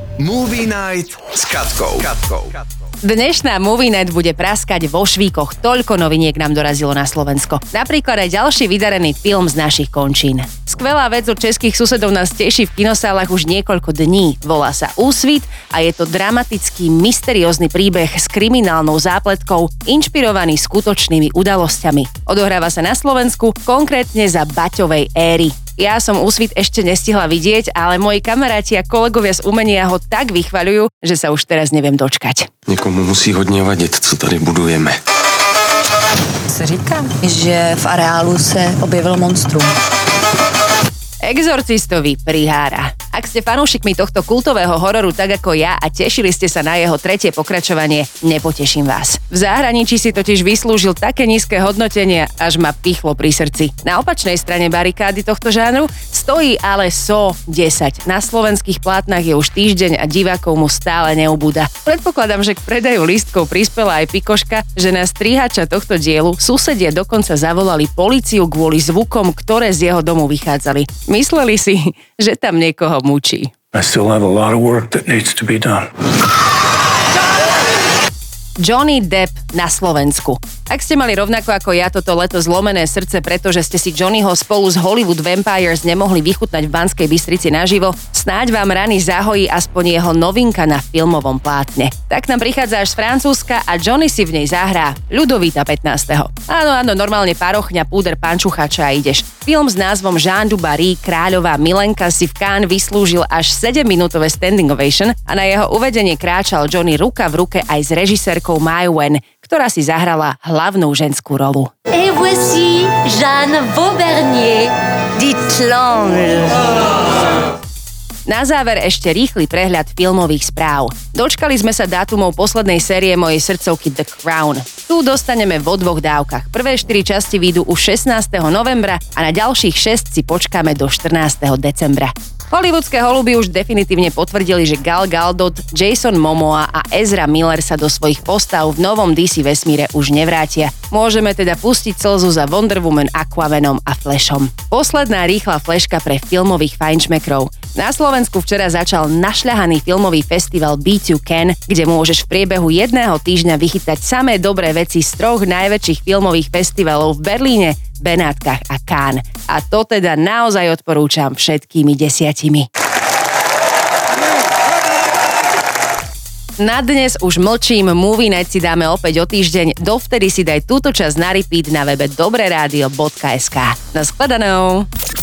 Movie Night s Katkou. Katkou. Dnešná Movie Night bude praskať vo švíkoch. Toľko noviniek nám dorazilo na Slovensko. Napríklad aj ďalší vydarený film z našich končín. Skvelá vec od českých susedov nás teší v kinosálach už niekoľko dní. Volá sa Úsvit a je to dramatický, mysteriózny príbeh s kriminálnou zápletkou, inšpirovaný skutočnými udalosťami. Odohráva sa na Slovensku, konkrétne za Baťovej éry. Ja som úsvit ešte nestihla vidieť, ale moji kamaráti a kolegovia z umenia ho tak vychvaľujú, že sa už teraz neviem dočkať. Někomu musí hodně vadit, co tady budujeme. se říká, že v areálu se objevil monstrum. Exorcistovi prihára. Ak ste fanúšikmi tohto kultového hororu tak ako ja a tešili ste sa na jeho tretie pokračovanie, nepoteším vás. V zahraničí si totiž vyslúžil také nízke hodnotenie, až ma pichlo pri srdci. Na opačnej strane barikády tohto žánru stojí ale SO 10. Na slovenských plátnach je už týždeň a divákov mu stále neubúda. Predpokladám, že k predaju lístkov prispela aj Pikoška, že na strihača tohto dielu susedia dokonca zavolali policiu kvôli zvukom, ktoré z jeho domu vychádzali. Mysleli si, že tam niekoho mučí. I still have a lot of work that needs to be done. Johnny Depp na Slovensku. Ak ste mali rovnako ako ja toto leto zlomené srdce, pretože ste si Johnnyho spolu s Hollywood Vampires nemohli vychutnať v Banskej Bystrici naživo, snáď vám rany zahojí aspoň jeho novinka na filmovom plátne. Tak nám prichádza až z Francúzska a Johnny si v nej zahrá Ľudovíta 15. Áno, áno, normálne parochňa, púder, pančuchača a ideš. Film s názvom Jean du kráľová Milenka si v Cannes vyslúžil až 7-minútové standing ovation a na jeho uvedenie kráčal Johnny ruka v ruke aj s režisérkou Mai Wen, ktorá si zahrala hlavnú ženskú rolu. Et voici Jeanne Vaubernier, dit l'ange. Na záver ešte rýchly prehľad filmových správ. Dočkali sme sa dátumov poslednej série mojej srdcovky The Crown. Tu dostaneme vo dvoch dávkach. Prvé 4 časti výjdu už 16. novembra a na ďalších 6 si počkáme do 14. decembra. Hollywoodske holuby už definitívne potvrdili, že Gal Gadot, Jason Momoa a Ezra Miller sa do svojich postav v novom DC vesmíre už nevrátia. Môžeme teda pustiť slzu za Wonder Woman, Aquavenom a Flashom. Posledná rýchla fleška pre filmových fajnšmekrov. Na Slovensku včera začal našľahaný filmový festival Beat You Can, kde môžeš v priebehu jedného týždňa vychytať samé dobré veci z troch najväčších filmových festivalov v Berlíne, Benátkach a Cannes. A to teda naozaj odporúčam všetkými desiatimi. Na dnes už mlčím, Movie Night si dáme opäť o týždeň, dovtedy si daj túto časť na repeat na webe dobreradio.sk. Naschledanou!